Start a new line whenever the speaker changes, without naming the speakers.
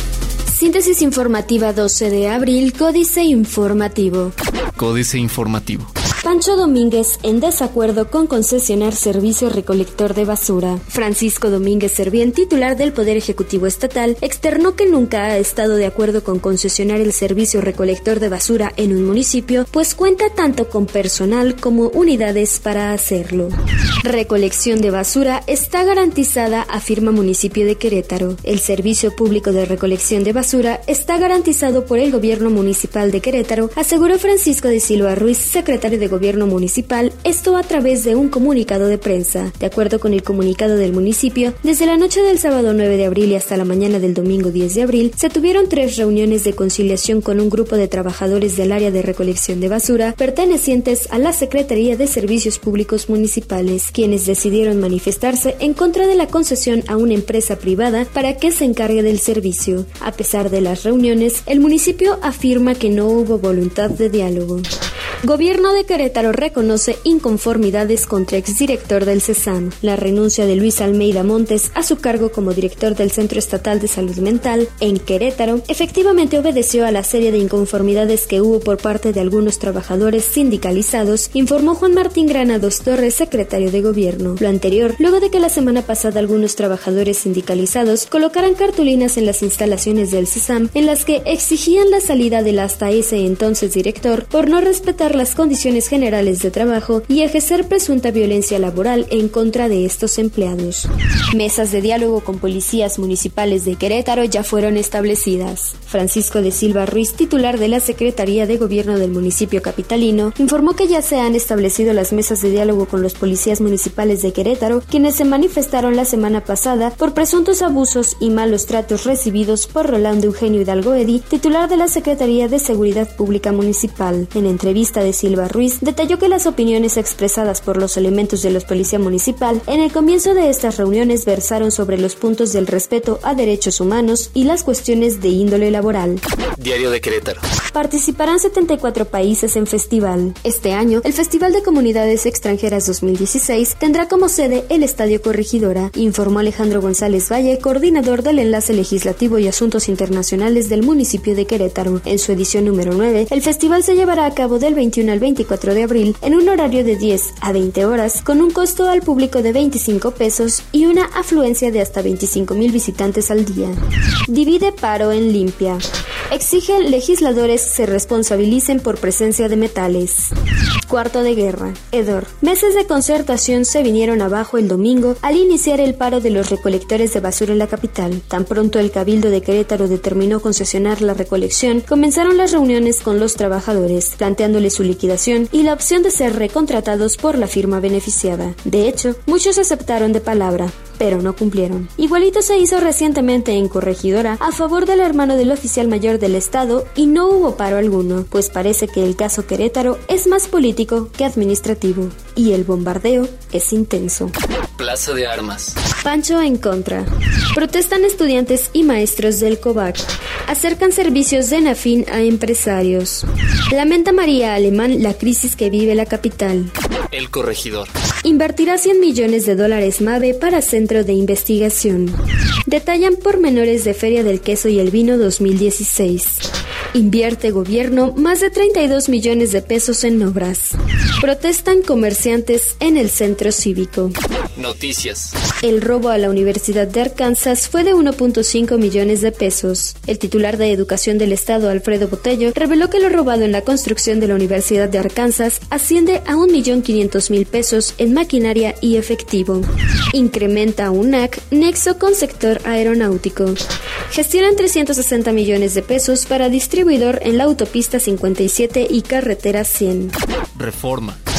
Síntesis informativa 12 de abril, Códice Informativo.
Códice Informativo.
Pancho Domínguez en desacuerdo con concesionar servicio recolector de basura. Francisco Domínguez Servién, titular del Poder Ejecutivo Estatal, externó que nunca ha estado de acuerdo con concesionar el servicio recolector de basura en un municipio, pues cuenta tanto con personal como unidades para hacerlo. Recolección de basura está garantizada, afirma municipio de Querétaro. El servicio público de recolección de basura está garantizado por el gobierno municipal de Querétaro, aseguró Francisco de Silva Ruiz, secretario de gobierno municipal, esto a través de un comunicado de prensa. De acuerdo con el comunicado del municipio, desde la noche del sábado 9 de abril y hasta la mañana del domingo 10 de abril, se tuvieron tres reuniones de conciliación con un grupo de trabajadores del área de recolección de basura pertenecientes a la Secretaría de Servicios Públicos Municipales, quienes decidieron manifestarse en contra de la concesión a una empresa privada para que se encargue del servicio. A pesar de las reuniones, el municipio afirma que no hubo voluntad de diálogo. Gobierno de Querétaro reconoce inconformidades contra exdirector del CESAM. La renuncia de Luis Almeida Montes a su cargo como director del Centro Estatal de Salud Mental en Querétaro efectivamente obedeció a la serie de inconformidades que hubo por parte de algunos trabajadores sindicalizados, informó Juan Martín Granados Torres, secretario de Gobierno. Lo anterior, luego de que la semana pasada algunos trabajadores sindicalizados colocaran cartulinas en las instalaciones del CESAM en las que exigían la salida del hasta ese entonces director por no respetar las condiciones generales de trabajo y ejercer presunta violencia laboral en contra de estos empleados. Mesas de diálogo con policías municipales de Querétaro ya fueron establecidas. Francisco de Silva Ruiz, titular de la Secretaría de Gobierno del municipio capitalino, informó que ya se han establecido las mesas de diálogo con los policías municipales de Querétaro, quienes se manifestaron la semana pasada por presuntos abusos y malos tratos recibidos por Rolando Eugenio Hidalgo Edi, titular de la Secretaría de Seguridad Pública Municipal. En entrevista de Silva Ruiz, detalló que las opiniones expresadas por los elementos de la Policía Municipal en el comienzo de estas reuniones versaron sobre los puntos del respeto a derechos humanos y las cuestiones de índole laboral.
Diario de Querétaro.
Participarán 74 países en festival. Este año, el Festival de Comunidades Extranjeras 2016 tendrá como sede el Estadio Corregidora, informó Alejandro González Valle, coordinador del Enlace Legislativo y Asuntos Internacionales del municipio de Querétaro. En su edición número 9, el festival se llevará a cabo del 21 al 24 de abril en un horario de 10 a 20 horas con un costo al público de 25 pesos y una afluencia de hasta 25 mil visitantes al día. Divide paro en limpia. Exige legisladores se responsabilicen por presencia de metales. Cuarto de guerra. Edor. Meses de concertación se vinieron abajo el domingo al iniciar el paro de los recolectores de basura en la capital. Tan pronto el Cabildo de Querétaro determinó concesionar la recolección, comenzaron las reuniones con los trabajadores, planteándoles su liquidación y la opción de ser recontratados por la firma beneficiada. De hecho, muchos aceptaron de palabra, pero no cumplieron. Igualito se hizo recientemente en Corregidora a favor del hermano del oficial mayor del Estado y no hubo paro alguno, pues parece que el caso Querétaro es más político que administrativo y el bombardeo es intenso.
Plaza de Armas.
Pancho en contra. Protestan estudiantes y maestros del COVAC. Acercan servicios de Nafin a empresarios. Lamenta María Alemán la crisis que vive la capital.
El corregidor.
Invertirá 100 millones de dólares MAVE para centro de investigación. Detallan pormenores de Feria del Queso y el Vino 2016. Invierte gobierno más de 32 millones de pesos en obras. Protestan comerciantes en el centro cívico.
Noticias.
El robo a la Universidad de Arkansas fue de 1.5 millones de pesos. El titular de Educación del Estado, Alfredo Botello, reveló que lo robado en la construcción de la Universidad de Arkansas asciende a 1.500.000 pesos en maquinaria y efectivo. Incrementa UNAC nexo con sector aeronáutico. Gestionan 360 millones de pesos para distribuidor en la autopista 57 y carretera 100.
Reforma.